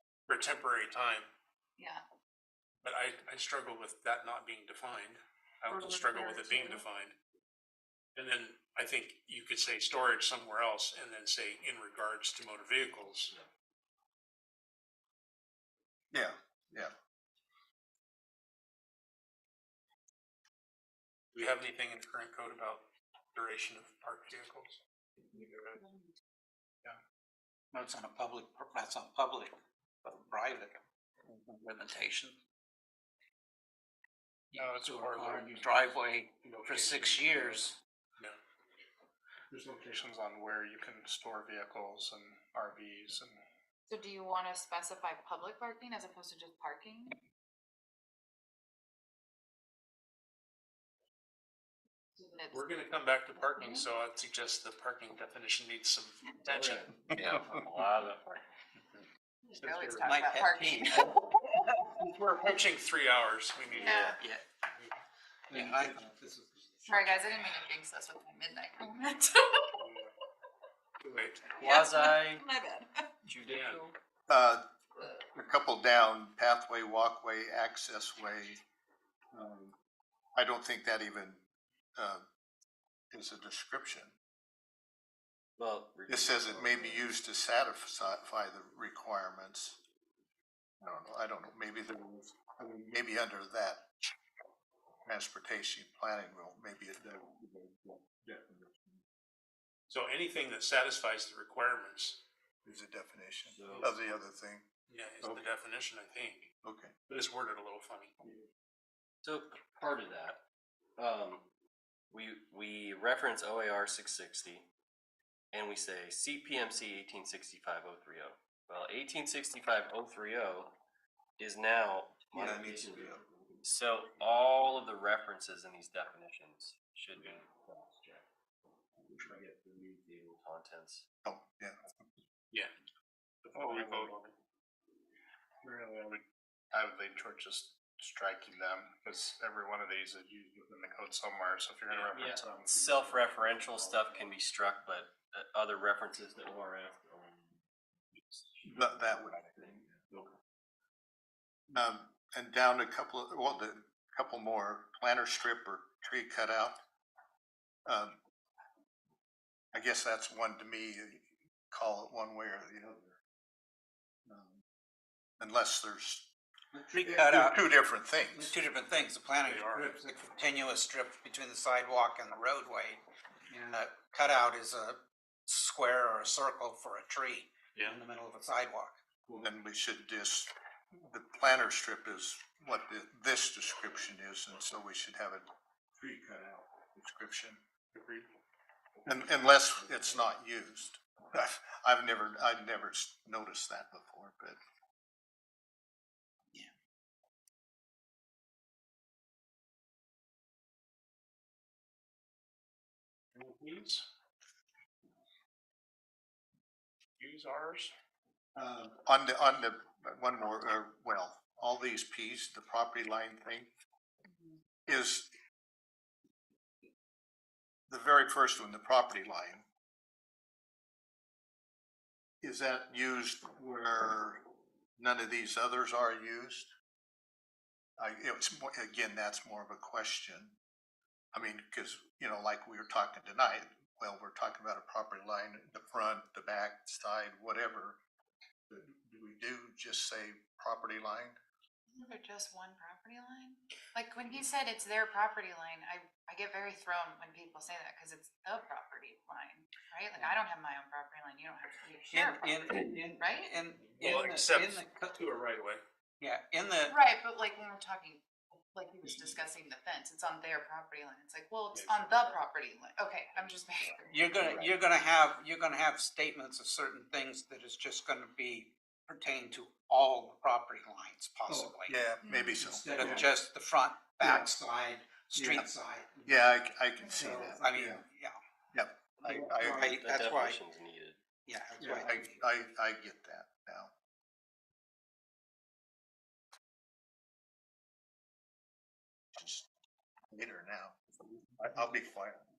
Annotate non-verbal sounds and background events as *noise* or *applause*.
for temporary time. Yeah, But I, I struggle with that not being defined. I Or would struggle with repair it being too. defined. And then I think you could say storage somewhere else and then say in regards to motor vehicles. Yeah, yeah. Do we have anything in the current code about duration of parked vehicles? That's on a public, that's on public, but private limitation. No, it's a Or hard line. driveway for six years. There's locations on where you can store vehicles and RVs and so do you wanna specify public parking as opposed to just parking? So that it's- We're gonna come back to parking, so I'd suggest the parking definition needs some attention. Yeah. we should always It's talk my about pet parking. *laughs* *laughs* peeve. We're approaching three hours, we need to. Yeah. Yeah. Yeah, I, this is. *laughs* Sorry, guys, I didn't mean to jinx us with my midnight *laughs* comment. Wait, Quasi My bad. judicial. Uh, a couple down, pathway, walkway, access way. Um, I don't think that even, uh, is a description. Well. It says it may be used to satisfy the requirements. I don't know, I don't know, maybe there was, I mean, maybe under that transportation planning rule, maybe it. So anything that satisfies the requirements, Is a definition So- of the other thing, yeah, is the Okay. definition, I think. okay. But it's worded a little funny. So part of that, um, we, we reference OAR six sixty and we say CPMC eighteen sixty-five oh three oh. Well, eighteen sixty-five oh three oh is now Yeah, it needs to modification. be up. So all of the references in these definitions should be. cross-checked. Contents. Oh, yeah, Before we vote on it. Oh, really, I would, I would lean toward just striking them because every one of these is used within the code somewhere. So if you're gonna Yeah, reference them. Self-referential stuff can be struck, but uh, other references to ORF. that, that would. Um, and down a couple of, well, the, couple more, planter strip or tree cutout. Um, I guess that's one to me, you call it one way or the other. Um, Unless there's Tree they're cutout, two different It's things. two different things. The planting They are. strip is a continuous strip between the sidewalk and the roadway. And a cutout is a square or a circle for a tree Yeah. in the middle of a sidewalk. Then we should just, the planter strip is what the, this description is, and so we should have a tree cutout description. Agreed. Un- Unless it's not used. *laughs* I've, I've never, I've never s- noticed that before, but. Please. Use ours. Uh, On the, on the, one more, uh, well, all these Ps, the property line thing, is the very first one, the property line. Is that used where none of these others are used? I, it's more, again, that's more of a question. I mean, cause, you know, like we were talking tonight, well, we're talking about a property line, the front, the back, side, whatever. Do we do just say property line? Isn't there just one property line? Like when he said it's their property line, I, I get very thrown when people say that because it's the property line, right? Like I don't have my own property line, you don't have, you In, share a property. in, in. Right? In, in Well, the- except in the co- To a right away. Yeah, in the, Right, but like when we're talking, like he was discussing the fence, it's on their property line. It's like, well, it's Mm-hmm. on the property line. Okay, I'm just *laughs* making. you're gonna, you're gonna have, you're gonna have statements of certain things that is just gonna be pertain to all the property lines possibly. Oh, Yeah, maybe so. Instead of just the front, back side, Yeah. street side. Yeah, I, c- I can see So, that. I mean, yeah. yeah. Yep. I- I- Right, The That's why, definition's needed. yeah, that's Yeah, why. I, I, I get that now. Just Later now. I- I'll be quiet.